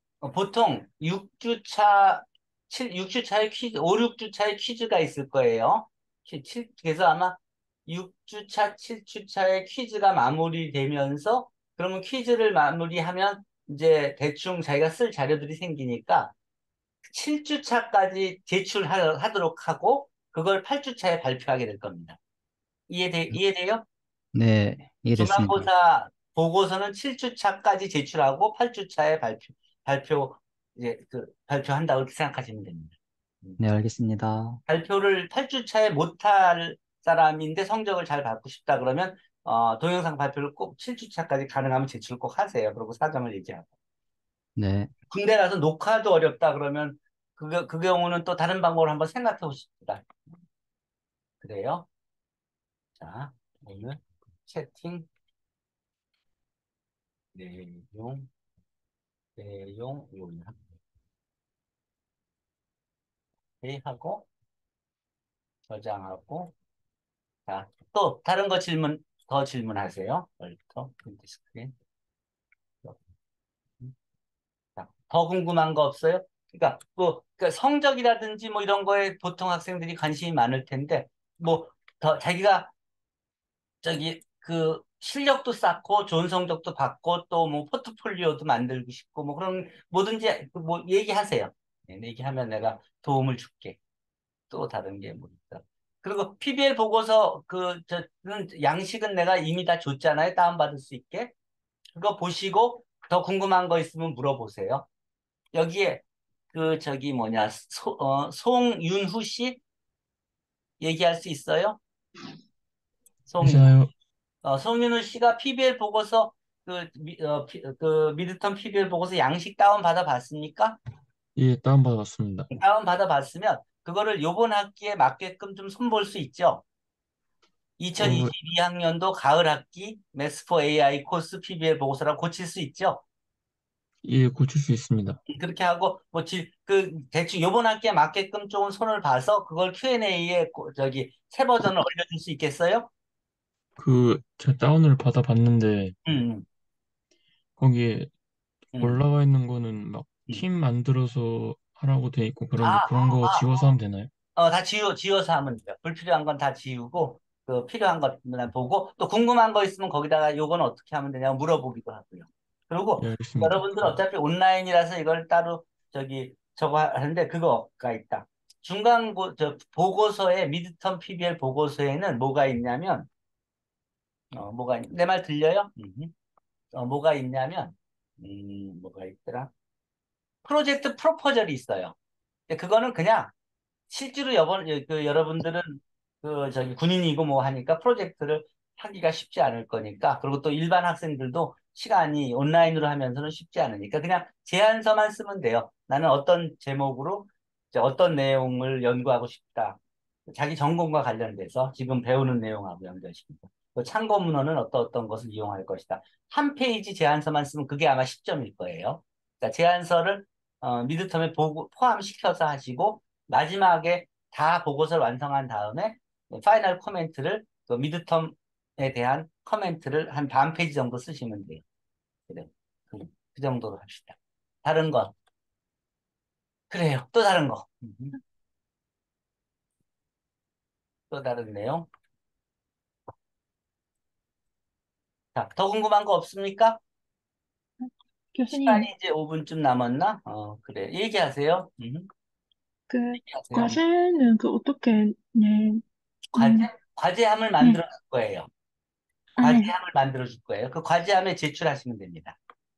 어, 보통 6주차, 7, 6주차에 퀴즈, 5, 6주차에 퀴즈가 있을 거예요. 7, 그래서 아마 6주차, 7주차에 퀴즈가 마무리되면서 그러면 퀴즈를 마무리하면 이제 대충 자기가 쓸 자료들이 생기니까 7주차까지 제출하도록 하고 그걸 8주차에 발표하게 될 겁니다. 이해돼, 이해돼요? 네, 이해됐습니다. 중간고사 보고서는 7주차까지 제출하고 8주차에 발표, 발표, 이제 그, 발표한다고 이렇게 생각하시면 됩니다. 네, 알겠습니다. 발표를 8주차에 못할 사람인데 성적을 잘 받고 싶다 그러면, 어, 동영상 발표를 꼭 7주차까지 가능하면 제출 꼭 하세요. 그리고 사정을 얘기하고. 네, 군대 가서 녹화도 어렵다 그러면, 그, 그 경우는 또 다른 방법을 한번 생각해 보십시다. 그래요? 자, 오늘 채팅. 내용, 내용, 요약. 네, 하고, 저장하고, 자, 또 다른 거 질문, 더 질문하세요. 얼터, 프린트 스크린. 자, 더 궁금한 거 없어요? 그러니까 뭐 그러니까 성적이라든지 뭐 이런 거에 보통 학생들이 관심이 많을 텐데 뭐 더 자기가 저기 그 실력도 쌓고 좋은 성적도 받고 또 뭐 포트폴리오도 만들고 싶고 뭐 그런 뭐든지 뭐 얘기하세요. 네, 얘기하면 내가 도움을 줄게. 또 다른 게 뭐 있다. 그리고 PBL 보고서 그 저는 양식은 내가 이미 다 줬잖아요. 다운받을 수 있게. 그거 보시고 더 궁금한 거 있으면 물어보세요. 여기에 그 저기 뭐냐 소, 어, 송윤후 씨 얘기할 수 있어요? 송윤 어, 송윤우 씨가 PBL 보고서 그, 미, 어, 피- 그 미드텀 PBL 보고서 양식 다운 받아 봤습니까? 예, 다운받았습니다. 다운 받아 봤으면 그거를 요번 학기에 맞게끔 좀 손볼 수 있죠. 2022학년도 가을 학기 매스포 AI 코스 PBL 보고서랑 고칠 수 있죠. 예, 고칠 수 있습니다. 그렇게 하고 뭐그 대충 요번 학기에 맞게끔 조금 손을 봐서 그걸 Q&A에 저기 새 버전을 올려줄 수 있겠어요? 그, 제가 다운을 받아봤는데, 음, 거기에 음. 올라와 있는 거는 막 음. 팀 만들어서 하라고 돼 있고 그런데 아, 그런 거 아, 지워서 하면 되나요? 어, 다 지워, 지워서 하면 돼요. 불필요한 건 다 지우고, 그 필요한 것만 보고, 또 궁금한 거 있으면 거기다가 요건 어떻게 하면 되냐고 물어보기도 하고요. 그리고 예. 여러분들 어차피 온라인이라서 이걸 따로 저기 저거 하는데 그거가 있다. 중간 고, 저 보고서에 미드텀 PBL 보고서에는 뭐가 있냐면 어 뭐가 내 말 들려요? 음. 어 뭐가 있냐면 음 뭐가 있더라? 프로젝트 프로포절이 있어요. 근데 그거는 그냥 실제로 여번 그 여러분들은 그 저기 군인이고 뭐 하니까 프로젝트를 하기가 쉽지 않을 거니까 그리고 또 일반 학생들도 시간이 온라인으로 하면서는 쉽지 않으니까 그냥 제안서만 쓰면 돼요. 나는 어떤 제목으로 어떤 내용을 연구하고 싶다. 자기 전공과 관련돼서 지금 배우는 내용하고 연결시키고 또 참고 문헌은 어떤 어떤 것을 이용할 것이다. 한 페이지 제안서만 쓰면 그게 아마 10점일 거예요. 그러니까 제안서를 어, 미드텀에 보고 포함시켜서 하시고 마지막에 다 보고서를 완성한 다음에 파이널 코멘트를 그 미드텀에 대한 코멘트를 한 반 페이지 정도 쓰시면 돼요. 그래. 그, 그 정도로 합시다. 다른 거. 그래요. 또 다른 거. 음. 또 다른 내용. 자, 더 궁금한 거 없습니까? 교수님, 시간이 이제 5분쯤 남았나? 어, 그래. 얘기하세요. 음, 그 얘기하세요. 과제는 그 어떻게 내 과제, 음, 과제함을 만들어 줄 거예요. 아, 네. 과제함을 만들어 줄 거예요. 그 과제함에 제출하시면 됩니다.